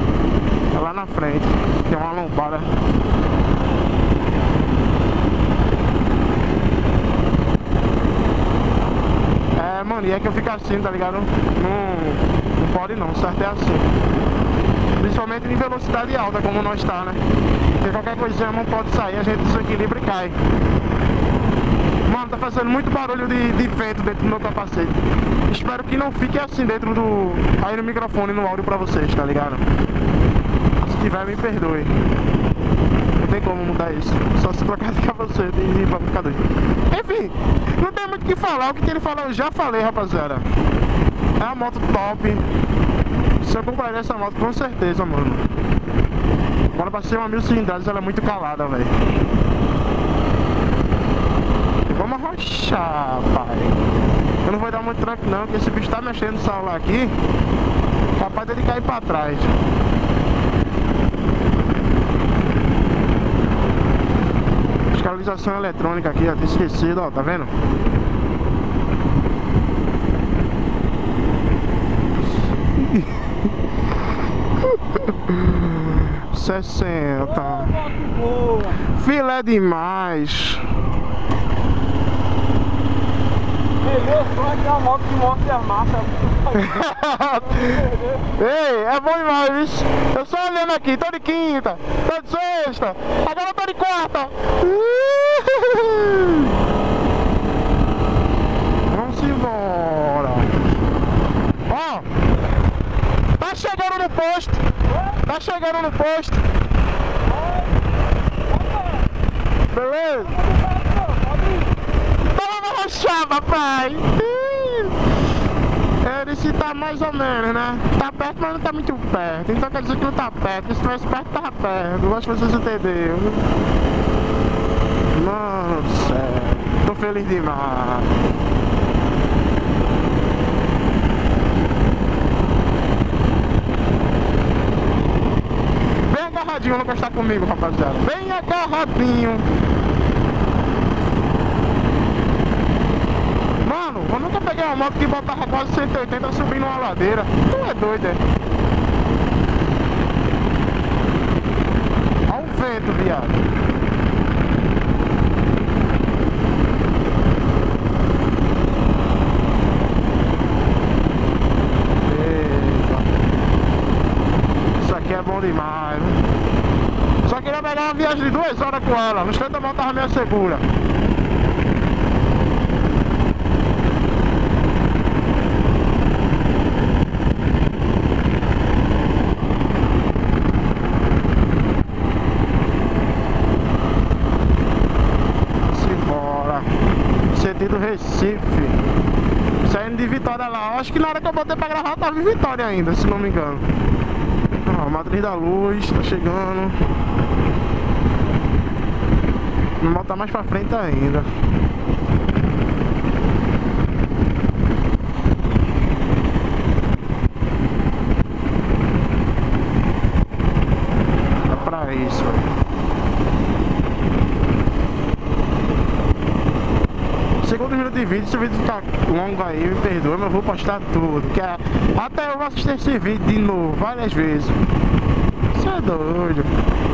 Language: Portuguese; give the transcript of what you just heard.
é lá na frente. Tem uma lombada. E é que eu fico assim, tá ligado? Não, não pode não, certo é assim. Principalmente em velocidade alta, como nós está, né? Porque qualquer coisinha a mão pode sair, a gente desequilibra e cai. Mano, tá fazendo muito barulho de, de vento dentro do meu capacete. Espero que não fique assim dentro do. aí no microfone, no áudio pra vocês, tá ligado? Se tiver, me perdoe. Tem como mudar isso. Só se trocar de capacete e pra ficar doido. Enfim, não tem muito o que falar. O que ele falou eu já falei, rapaziada. É uma moto top. Se eu compraria essa moto, com certeza, mano. Agora pra ser uma mil cilindradas, ela é muito calada, velho. Vamos arrochar, pai. Eu não vou dar muito tranco não, porque esse bicho tá mexendo no celular aqui. Capaz dele cair pra trás. Fiscalização eletrônica aqui, ó. Tinha esquecido, ó, tá vendo? Sessenta. Boa. Filé demais. Melhor só que a moto que mostra a massa. Ei, é bom demais, bicho. Eu só olhando aqui, tô de quinta, tô de sexta, agora tô de quarta. Vamos embora. Ó, tá chegando no posto. Tá chegando no posto. Beleza? Vamos arrochar, papai. É, ele se tá mais ou menos, né? Tá perto, mas não tá muito perto. Então quer dizer que não tá perto. Se estivesse perto, tava perto. Eu acho que vocês entenderam. Mano do céu. Tô feliz demais. Bem agarradinho no está comigo, rapaziada. Bem agarradinho. Uma moto que botava quase 180 subindo uma ladeira. Tu é doido, é? Olha o vento, viado. Isso aqui é bom demais. Viu? Só queria pegar uma viagem de duas horas com ela. No instante a moto tava meio segura. Sentido Recife. Saindo de Vitória lá. Acho que na hora que eu botei pra gravar tava em Vitória ainda, se não me engano. Ó, Matriz da Luz, tá chegando. Vou botar mais pra frente ainda. Dá pra isso, velho. Segundo minuto de vídeo, se o vídeo ficar longo aí, me perdoe, mas eu vou postar tudo. Que é- até eu vou assistir esse vídeo de novo, várias vezes. Você é doido.